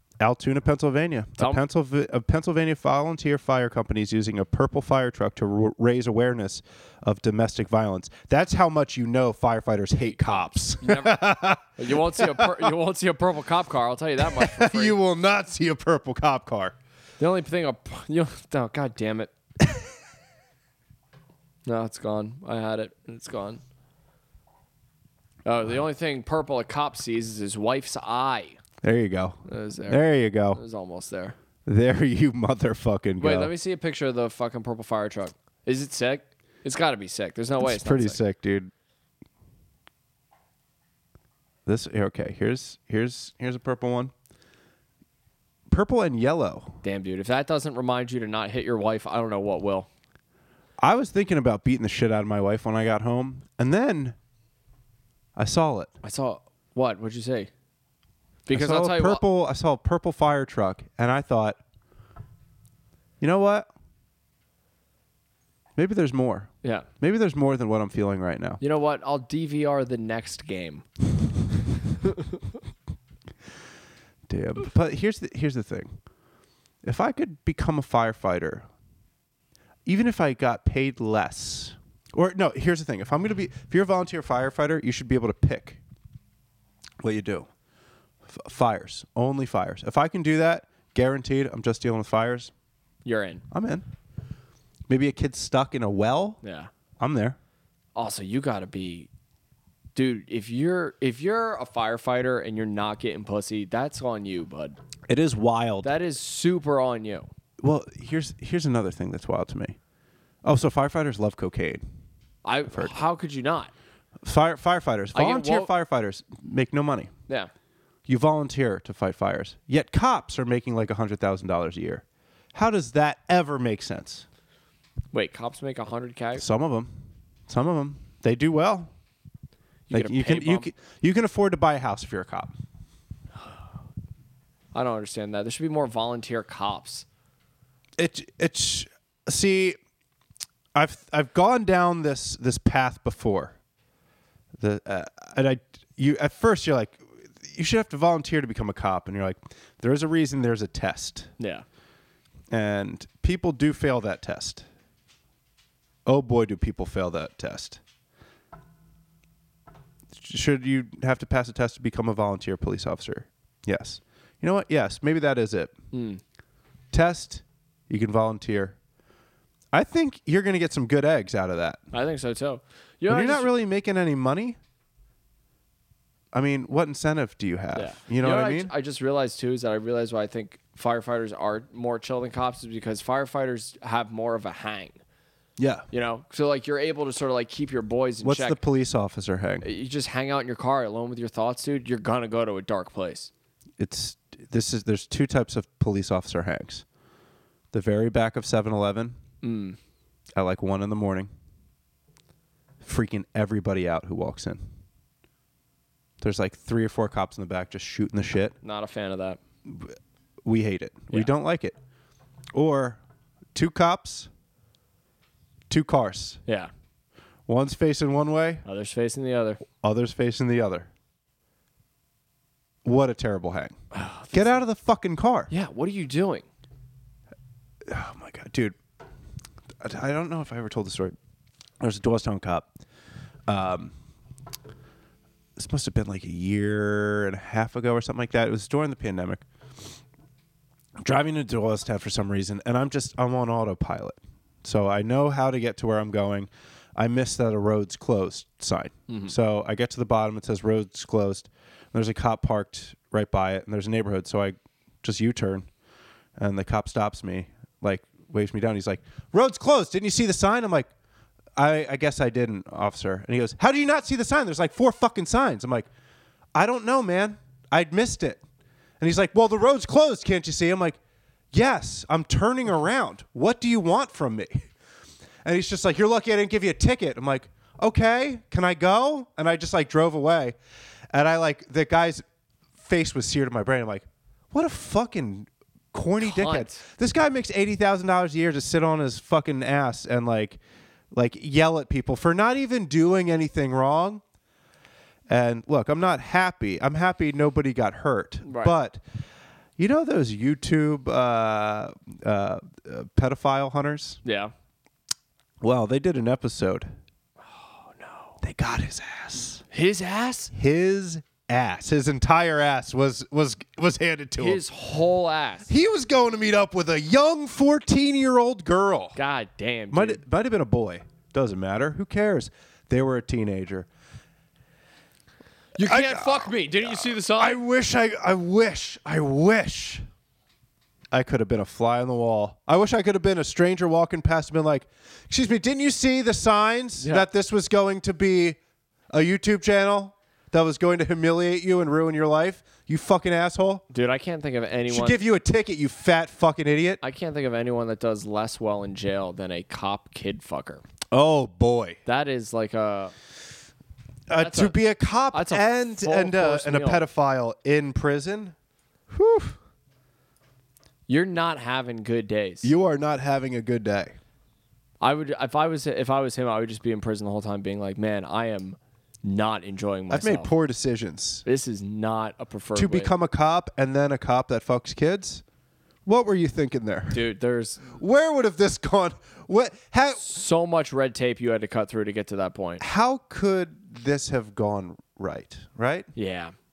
Altoona, Pennsylvania. A, Tell 'em. Pennsylv- a Pennsylvania volunteer fire company is using a purple fire truck to r- raise awareness of domestic violence. That's how much you know firefighters hate cops. Never- you won't see a pur- you won't see a purple cop car. I'll tell you that much. For free. you will not see a purple cop car. the only thing a pu- you know, oh, god damn it. no, it's gone. I had it. It's gone. Oh, the only thing purple a cop sees is his wife's eye. There you go. It was there. There you It go. was almost there. There you motherfucking go. Wait, let me see a picture of the fucking purple fire truck. Is it sick? It's got to be sick. There's no way. it's It's, pretty not sick. sick. dude. This here, okay. Here's here's here's a purple one. purple and yellow. Damn, dude. If that doesn't remind you to not hit your wife, I don't know what will. I was thinking about beating the shit out of my wife when I got home, and then I saw it. I saw what? What'd you say? Because I saw I'll tell a you what. purple. I saw a purple fire truck, and I thought, you know what? Maybe there's more. Yeah. Maybe there's more than what I'm feeling right now. You know what? I'll DVR the next game. Damn. But here's the here's the thing. If I could become a firefighter, even if I got paid less, or no, here's the thing. If I'm gonna be, if you're a volunteer firefighter, you should be able to pick what you do. F- fires, only fires. If I can do that, guaranteed, I'm just dealing with fires. You're in. I'm in. Maybe a kid's stuck in a well. Yeah. I'm there. Also, you gotta be, dude. If you're if you're a firefighter and you're not getting pussy, that's on you, bud. It is wild. That is super on you. well, here's here's another thing that's wild to me. Oh, so firefighters love cocaine. I. How could you not? Fire firefighters, I get volunteer wo- firefighters make no money. Yeah. You volunteer to fight fires. Yet cops are making like hundred thousand dollars a year. How does that ever make sense? Wait, cops make hundred k. Some of them, some of them, they do well. You like get a you pay can you bump? can you can afford to buy a house if you're a cop. I don't understand that. There should be more volunteer cops. It it's see, I've I've gone down this this path before. The uh, and I you at first you're like you should have to volunteer to become a cop, and you're like there is a reason there's a test. Yeah. and people do fail that test. Oh boy, do people fail that test. Should you have to pass a test to become a volunteer police officer? Yes. You know what? Yes, maybe that is it. Hmm. Test, you can volunteer. I think you're going to get some good eggs out of that. I think so too. You When know, I you're just- not really making any money, I mean, what incentive do you have? Yeah. You know what I ju- mean? I just realized too is that I realized why I think firefighters are more chill than cops is because firefighters have more of a hang. yeah. You know, so like you're able to sort of like keep your boys in What's check. the police officer hang? you just hang out in your car alone with your thoughts, dude. You're gonna go to a dark place. it's this is there's two types of police officer hangs. The very back of 7-Eleven Mm, at like one in the morning, freaking everybody out who walks in. There's like three or four cops in the back just shooting the shit. Not a fan of that. We hate it. We Yeah. don't like it. Or two cops, two cars. Yeah. One's facing one way, Others facing the other. other's facing the other. What a terrible hang. Get out of the fucking car. Yeah. What are you doing? Oh my god, dude! I- I don't know if I ever told the story. There was a Doylestown cop. Um, this must have been like a year and a half ago or something like that. It was during the pandemic. Driving to Doylestown for some reason, and I'm just I'm on autopilot, so I know how to get to where I'm going. I missed that a roads closed sign, so I get to the bottom. It says roads closed. And there's a cop parked right by it, and there's a neighborhood, so I just U-turn and the cop stops me, like waves me down. He's like, "Road's closed. Didn't you see the sign?" I'm like, "I, I guess I didn't, officer." And he goes, "How do you not see the sign? There's like four fucking signs." I'm like, "I don't know, man. I'd missed it." And he's like, "Well, the road's closed. Can't you see?" I'm like, "Yes. I'm turning around. What do you want from me?" And he's just like, "You're lucky I didn't give you a ticket." I'm like, "Okay, can I go?" And I just like drove away, and I like the guy's face was seared in my brain. I'm like, "What a fucking corny dickhead!" Cunt. This guy makes eighty thousand dollars a year to sit on his fucking ass and like, like yell at people for not even doing anything wrong. And look, I'm not happy. I'm happy nobody got hurt, Right. but. You know those YouTube uh, uh, uh, pedophile hunters? Yeah. Well, they did an episode. Oh no. They got his ass. His ass. His ass. His entire ass was was was handed to His him. whole ass. He was going to meet up with a young 14-year-old girl. God damn. Might dude. might have been a boy. Doesn't matter. Who cares? They were a teenager. You can't fuck me. Didn't you see the sign? uh, I wish I I wish. I wish I could have been a fly on the wall. I wish I could have been a stranger walking past and been like, "Excuse me, didn't you see the signs Yeah. that this was going to be a YouTube channel?" that was going to humiliate you and ruin your life, you fucking asshole. Dude, I can't think of Should anyone. give you a ticket, you fat fucking idiot. I can't think of anyone that does less well in jail than a cop kid fucker. Oh boy, That is like uh, a That's to a- be a cop that's a and full and uh, course and a meal. pedophile in prison. Whew. you're not having good days. You are not having a good day. I would if I was if I was him, I would just be in prison the whole time, being like, man, I am not enjoying myself. I've made poor decisions. This is not a preferred To way. become a cop and then a cop that fucks kids. What were you thinking there? Dude, there's Where would have this gone? What? How? so much red tape you had to cut through to get to that point. How could this have gone right? Right? Yeah,